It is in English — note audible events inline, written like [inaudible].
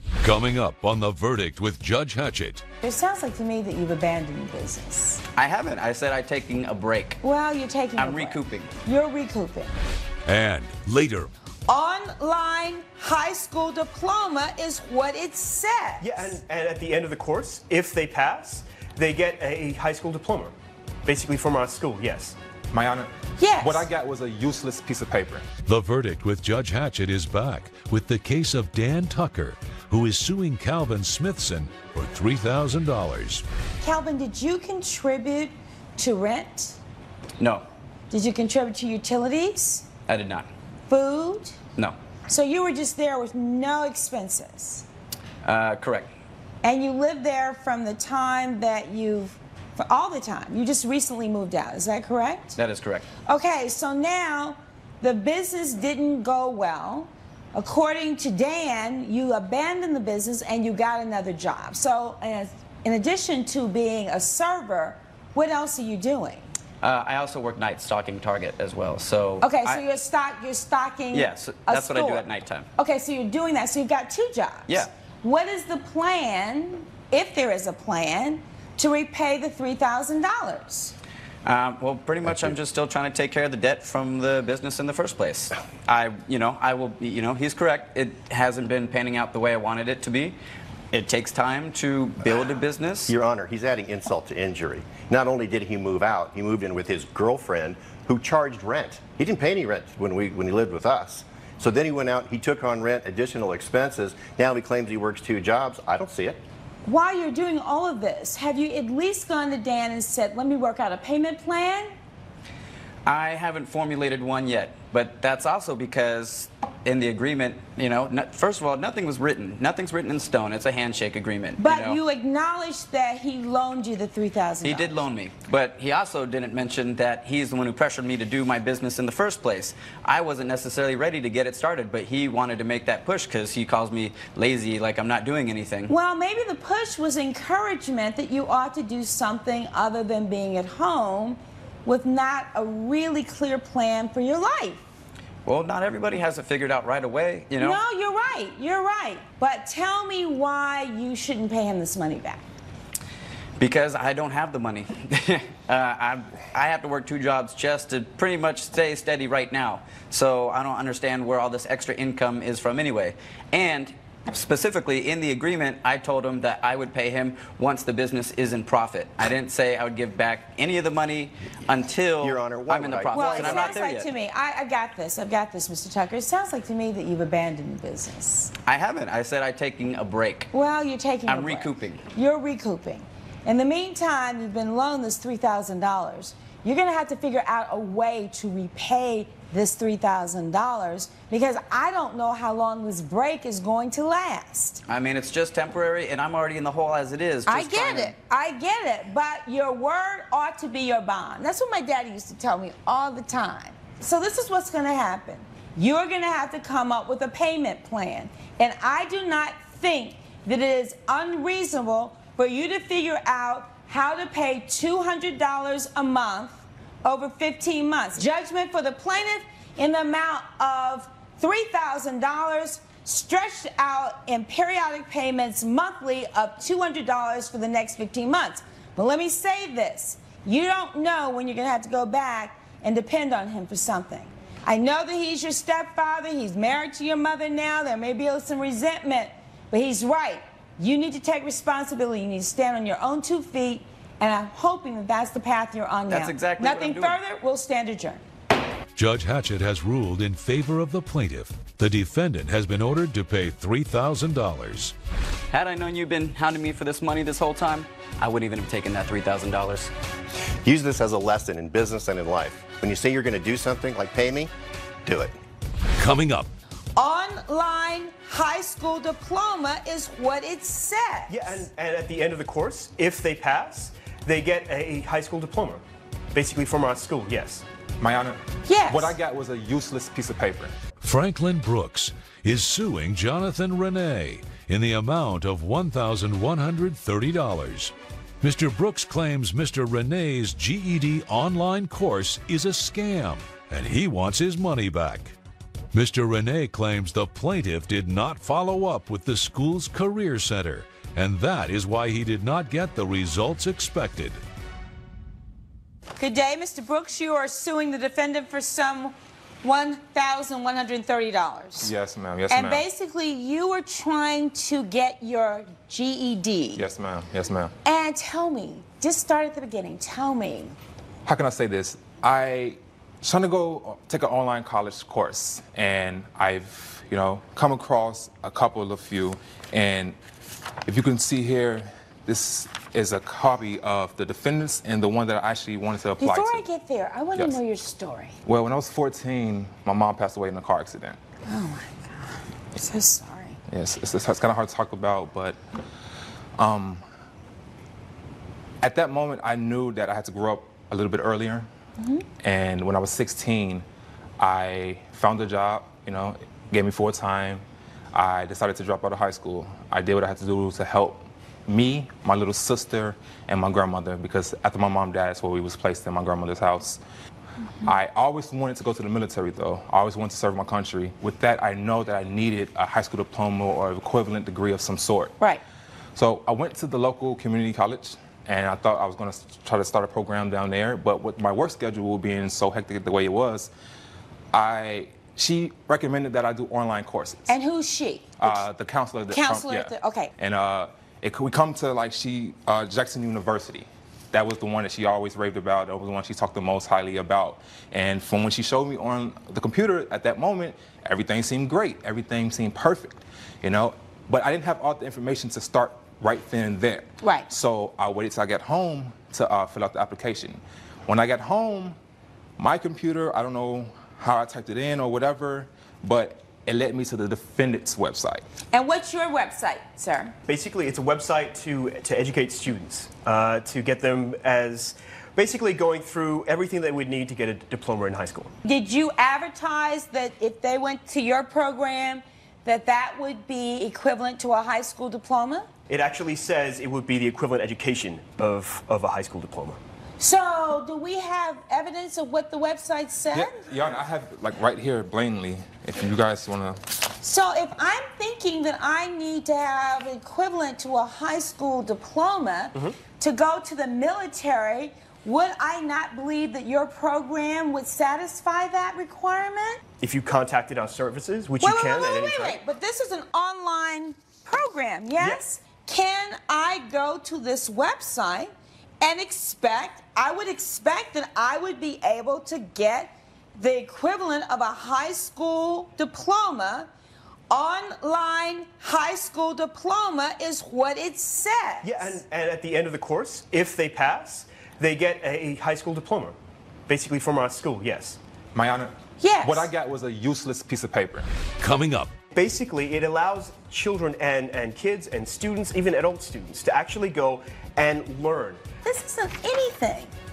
Coming up on The Verdict with Judge Hatchett. It sounds like to me that you've abandoned business. I haven't. I said I'm taking a break. Well, you're taking. A break. I'm a break. recouping. You're recouping. And later, Online high school diploma is what it says. Yeah, and, and at the end of the course, if they pass, they get a high school diploma. Basically from our school, yes. My Honor, Yes. what I got was a useless piece of paper. The Verdict with Judge Hatchett is back with the case of Dan Tucker, who is suing Calvin Smithson for $3,000. Calvin, did you contribute to rent? No, Did you contribute to utilities, I did not. food? No. So you were just there with no expenses. Uh, correct. And you lived there from the time that you've, for all the time. You just recently moved out. Is that correct? That is correct. Okay, so now the business didn't go well. According to Dan, you abandoned the business and you got another job. So, as, in addition to being a server, what else are you doing? Uh, I also work night stocking Target as well. So Okay, so I- you're stock, you're stocking. Yes, a that's what I do store. at nighttime. Okay, so you're doing that. So you've got two jobs. Yeah. What is the plan, if there is a plan, to repay the three thousand dollars? Um, well, pretty much, I'm just still trying to take care of the debt from the business in the first place. I, you know, I will. be- You know, he's correct. It hasn't been panning out the way I wanted it to be. It takes time to build a business. Your Honor, he's adding insult to injury. Not only did he move out, he moved in with his girlfriend who charged rent. He didn't pay any rent when, we, when he lived with us. So then he went out, he took on rent, additional expenses. Now he claims he works two jobs. I don't see it. While you're doing all of this, have you at least gone to Dan and said, "Let me work out a payment plan"? I haven't formulated one yet, but that's also because in the agreement, you know, no, first of all, nothing was written. Nothing's written in stone. It's a handshake agreement. But you, know? you acknowledged that he loaned you the three thousand. He did loan me, but he also didn't mention that he's the one who pressured me to do my business in the first place. I wasn't necessarily ready to get it started, but he wanted to make that push because he calls me lazy, like I'm not doing anything. Well, maybe the push was encouragement that you ought to do something other than being at home with not a really clear plan for your life. Well, not everybody has it figured out right away, you know? No, you're right. You're right. But tell me why you shouldn't pay him this money back. Because I don't have the money. [laughs] uh, I, I have to work two jobs just to pretty much stay steady right now. So I don't understand where all this extra income is from anyway. And specifically in the agreement, I told him that I would pay him once the business is in profit. I didn't say I would give back any of the money until Your Honor, why I'm in the I- profit. Well, and it I'm not sounds there like yet. to me, I, I got this, I've got this, Mr. Tucker. It sounds like to me that you've abandoned the business. I haven't. I said I'm taking a break. Well, you're taking. I'm a break. recouping. You're recouping. In the meantime, you've been loaned this three thousand dollars. You're going to have to figure out a way to repay this three thousand dollars because I don't know how long this break is going to last. I mean, it's just temporary, and I'm already in the hole as it is. I get to- it. I get it. But your word ought to be your bond. That's what my daddy used to tell me all the time. So this is what's going to happen. You're going to have to come up with a payment plan. And I do not think that it is unreasonable for you to figure out how to pay $200 a month over 15 months. Judgment for the plaintiff in the amount of $3,000 stretched out in periodic payments monthly of $200 for the next 15 months. But let me say this you don't know when you're going to have to go back and depend on him for something. I know that he's your stepfather, he's married to your mother now, there may be some resentment, but he's right. You need to take responsibility, you need to stand on your own two feet, and I'm hoping that that's the path you're on now. That's exactly what Nothing I'm doing. further, we'll stand adjourned. Judge Hatchett has ruled in favor of the plaintiff. The defendant has been ordered to pay $3,000. Had I known you'd been hounding me for this money this whole time, I wouldn't even have taken that $3,000. Use this as a lesson in business and in life. When you say you're going to do something like pay me, do it. Coming up, Online high school diploma is what it says. Yeah, and, and at the end of the course, if they pass, they get a high school diploma, basically from our school. Yes. My Honor, Yes. what I got was a useless piece of paper. Franklin Brooks is suing Jonathan Renee in the amount of $1,130. Mr. Brooks claims Mr. Renee's GED online course is a scam and he wants his money back. Mr. Renee claims the plaintiff did not follow up with the school's career center, and that is why he did not get the results expected. Good day, Mr. Brooks. You are suing the defendant for some $1,130. Yes, ma'am. Yes, ma'am. And basically, you were trying to get your GED. Yes, ma'am. Yes, ma'am. And tell me, just start at the beginning. Tell me, How can I say this? I trying to go uh, take an online college course, and I've you know come across a couple of few, and if you can see here, this is a copy of the defendants and the one that I actually wanted to apply before to. Before I get there, I want to know your story. well, when I was 14, my mom passed away in a car accident. Oh my God. I'm so sorry. Yes, it's, it's, kind of hard to talk about, but um, at that moment, I knew that I had to grow up a little bit earlier. And when I was 16, I found a job, you know, gave me full time. I decided to drop out of high school. I did what I had to do to help me, my little sister, and my grandmother, because after my mom died, that's where we was placed in my grandmother's house. Mm-hmm. I always wanted to go to the military, though. I always wanted to serve my country. With that, I know that I needed a high school diploma or equivalent degree of some sort. Right. So I went to the local community college, and I thought I was going to try to start a program down there. But with my work schedule being so hectic the way it was, I she recommended that I do online courses. And who's she? Uh, the counselor. That Counselor yeah. the- okay. And uh, it, we come to like she uh, Jackson University. That was the one that she always raved about. That was the one she talked the most highly about. And from when she showed me on the computer at that moment, everything seemed great. Everything seemed perfect, you know. But I didn't have all the information to start right then and there. Right. So I waited till I got home to uh, fill out the application. When I got home, my computer, I don't know how I typed it in or whatever, but it led me to the defendant's website. And what's your website, sir? Basically, it's a website to, to educate students, uh, to get them as basically going through everything they would need to get a diploma in high school. Did you advertise that if they went to your program, that that would be equivalent to a high school diploma? It actually says it would be the equivalent education of, of a high school diploma. So, do we have evidence of what the website said? Yeah, Your Honor, I have like right here blatantly. If you guys wanna, So, if I'm thinking that I need to have equivalent to a high school diploma mm-hmm. to go to the military, would I not believe that your program would satisfy that requirement? If you contacted our services, which Wait, you wait, can wait, at wait, any wait, time. wait. But this is an online program, yes? Can I go to this website and expect, I would expect that I would be able to get the equivalent of a high school diploma. Online high school diploma is what it says. Yeah, and, and at the end of the course, if they pass, they get a high school diploma, basically from our school, yes. my honor. Yes. What I got was a useless piece of paper. Coming up, Basically, it allows children and, and kids and students, even adult students, to actually go and learn. This isn't anything.